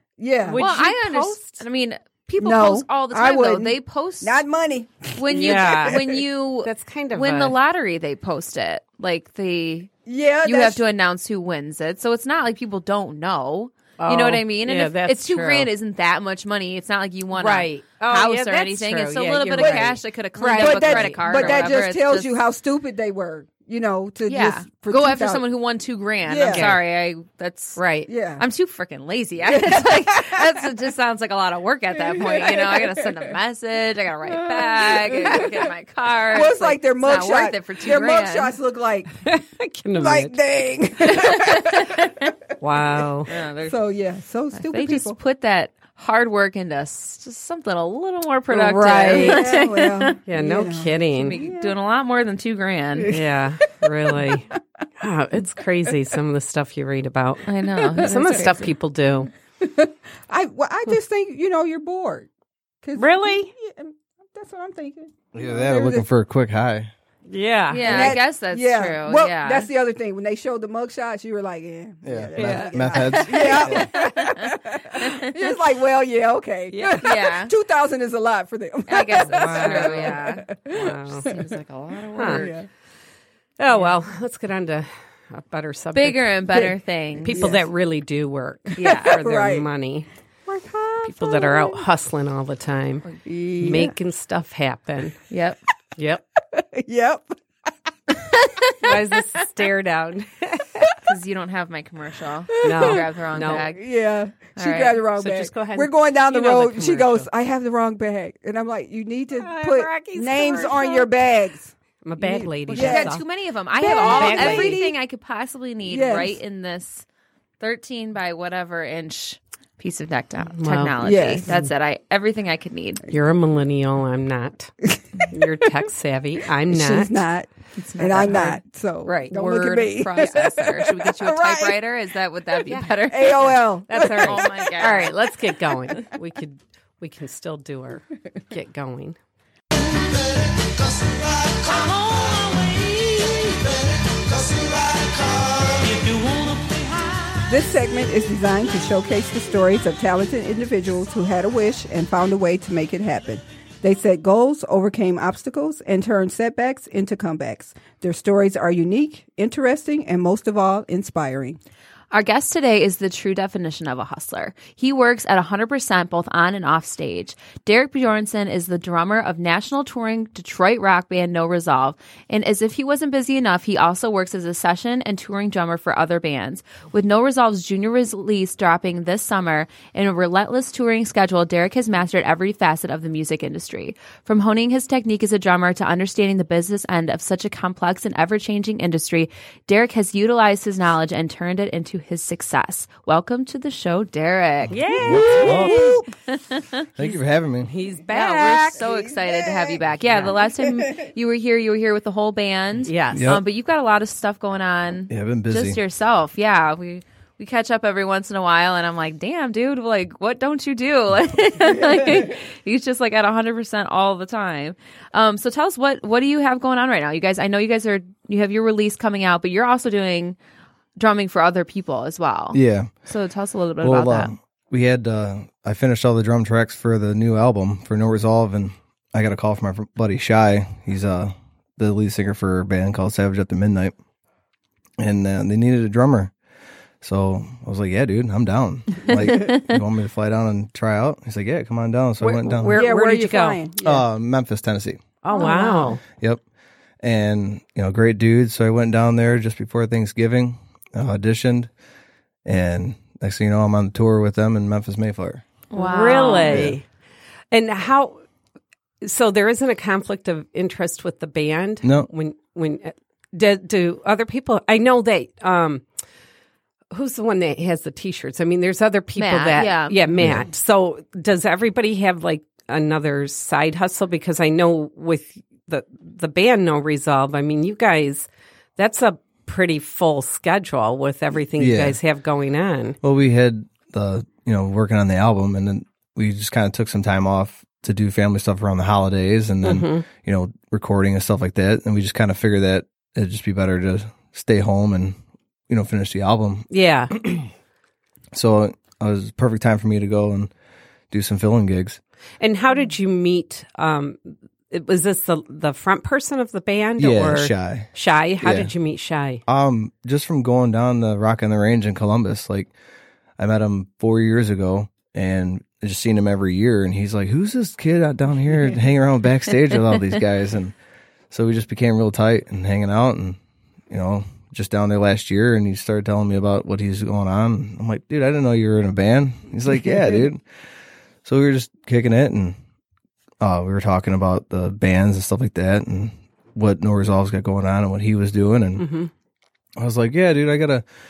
Yeah, Would well, you I post? understand. I mean, people No, post all the I time. though wouldn't. they post not money. when you Yeah. when you That's kind of win a- the lottery. They post it like the Yeah, you have that's- to announce who wins it. So it's not like people don't know. you Oh, know what I mean? And yeah, if that's it's two true. grand isn't that much money. It's not like you want Right. a Oh, house yeah, or that's anything. true. It's a Yeah, little you're bit of right. cash that could have Right. But cleaned up a that- credit card. but or that whatever. just It's tells just- you how stupid they were. You know, to Yeah, just for go after $2,000. someone who won two grand. Yeah. I'm sorry, I that's Right. Yeah, I'm too freaking lazy. I, it's like, that's, it just sounds like a lot of work at that point. You know, I gotta send a message. I gotta write back. I gotta get my car. well, it's like, their it's not mugshots. worth it for two their grand. mugshots look like I can like imagine. dang. wow. Yeah, they're- so yeah, so stupid they people. just put that hard work into s- just something a little more productive. Right. yeah, well, Yeah, no you know. kidding. Doing a lot more than two grand. Yeah, really. Oh, it's crazy some of the stuff you read about. I know. Some of the stuff people do. I well, I just think you know you're bored. 'Cause- Really? Yeah, that's what I'm thinking. Either that or looking for a quick high. Yeah. Yeah, I That- guess that's yeah. true. Well, yeah, that's the other thing. When they showed the mugshots, you were like, yeah. Yeah. Yeah. Meth, meth heads. Yeah. it's like, well, yeah, okay. Yeah. yeah. 2000 is a lot for them. I guess that's Wow. true. Yeah, Wow. seems like a lot of work. Huh. Oh, well, let's get on to a better subject. Bigger and better things. People that really do work Yeah. for their Right. money. People that are out hustling all the time, making stuff happen. Yep. Yep. Yep. Why is this stare down? Because you don't have my commercial. No. You grabbed the wrong No. bag. Yeah. She right. grabbed the wrong So bag. just go ahead We're and- going down the you know the road. she goes, commercial. I have the wrong bag. And I'm like, you need to I have put Rocky's names on commercial. your bags. I'm a bag lady. Yeah. You that's got all. too many of them. I have all Bag lady. everything I could possibly need Yes. right in this 13 by whatever inch piece of tech- technology. Yes. That's it. I everything I could need. You're a millennial. I'm not. You're tech savvy. I'm not. She's not. and I'm not. So don't Word look at me. processor. Should we get you a Right. typewriter? Is that would that be better? AOL. That's all right. Oh my god. All right, let's get going. We could we can still do our get going. Cause I come on, way better. Cause I come. This segment is designed to showcase the stories of talented individuals who had a wish and found a way to make it happen. They set goals, overcame obstacles, and turned setbacks into comebacks. Their stories are unique, interesting, and most of all, inspiring. Our guest today is the true definition of a hustler. He works at 100% both on and off stage. Derek Bjornson is the drummer of national touring Detroit rock band No Resolve. And as if he wasn't busy enough, he also works as a session and touring drummer for other bands. With No Resolve's junior release dropping this summer and a relentless touring schedule, Derek has mastered every facet of the music industry. From honing his technique as a drummer to understanding the business end of such a complex and ever changing industry, Derek has utilized his knowledge and turned it into his success. Welcome to the show, Derek. Well, thank you for having me. He's Yeah, we're back. so excited to have you back. Yeah, the last time you were here, you were here with the whole band. Yes. Yep. Um, but you've got a lot of stuff going on. Yeah, I've been busy. Just yourself. Yeah. We we catch up every once in a while and I'm like, damn, dude, like what don't you do? like he's just like at hundred percent all the time. Um, so tell us what what do you have going on right now? You guys I know you guys are you have your release coming out, but you're also doing drumming for other people as well. Yeah. So tell us a little bit well, about that. um, we had uh, I finished all the drum tracks for the new album for No Resolve, and I got a call from my buddy Shy. He's uh the lead singer for a band called Savage Up to Midnight, and uh, they needed a drummer. So I was like, "Yeah, dude, I'm down. Like, you want me to fly down and try out?" He's like, "Yeah, come on down." So I went down. where- yeah, where, did did you go? flying? Yeah. Uh, Memphis, Tennessee. Oh, wow. Yep. And, you know, great dude. So I went down there just before Thanksgiving, uh, auditioned, and next thing you know, I'm on tour with them in Memphis Mayflower. Wow. Really? And how? So there isn't a conflict of interest with the band. No. When when uh, do, do other people? I know that. Um, who's the one that has the T-shirts? I mean, there's other people Matt, that yeah. Matt. So does everybody have like another side hustle? Because I know with the the band No Resolve, I mean, you guys, that's a pretty full schedule with everything you Yeah. guys have going on. Well, we had the, you know, working on the album, and then we just kind of took some time off to do family stuff around the holidays and then, you know, recording and stuff like that. And we just kind of figured that it'd just be better to stay home and, you know, finish the album. Yeah. So it was a perfect time for me to go and do some filling gigs. And how did you meet? Um, it- was this the the front person of the band? Yeah, or shy. Shy. How Yeah. did you meet Shy? Um, just from going down the Rock on the Range in Columbus, like I met him four years ago, and I just seen him every year, and he's like, "Who's this kid out down here hanging around backstage with all these guys?" And so we just became real tight and hanging out, and you know, just down there last year, and he started telling me about what he's going on. I'm like, "Dude, I didn't know you were in a band." He's like, "Yeah, dude." So we were just kicking it, and uh, we were talking about the bands and stuff like that, and what No Resolve's got going on, and what he was doing, and. I was like, "Yeah, dude, I gotta,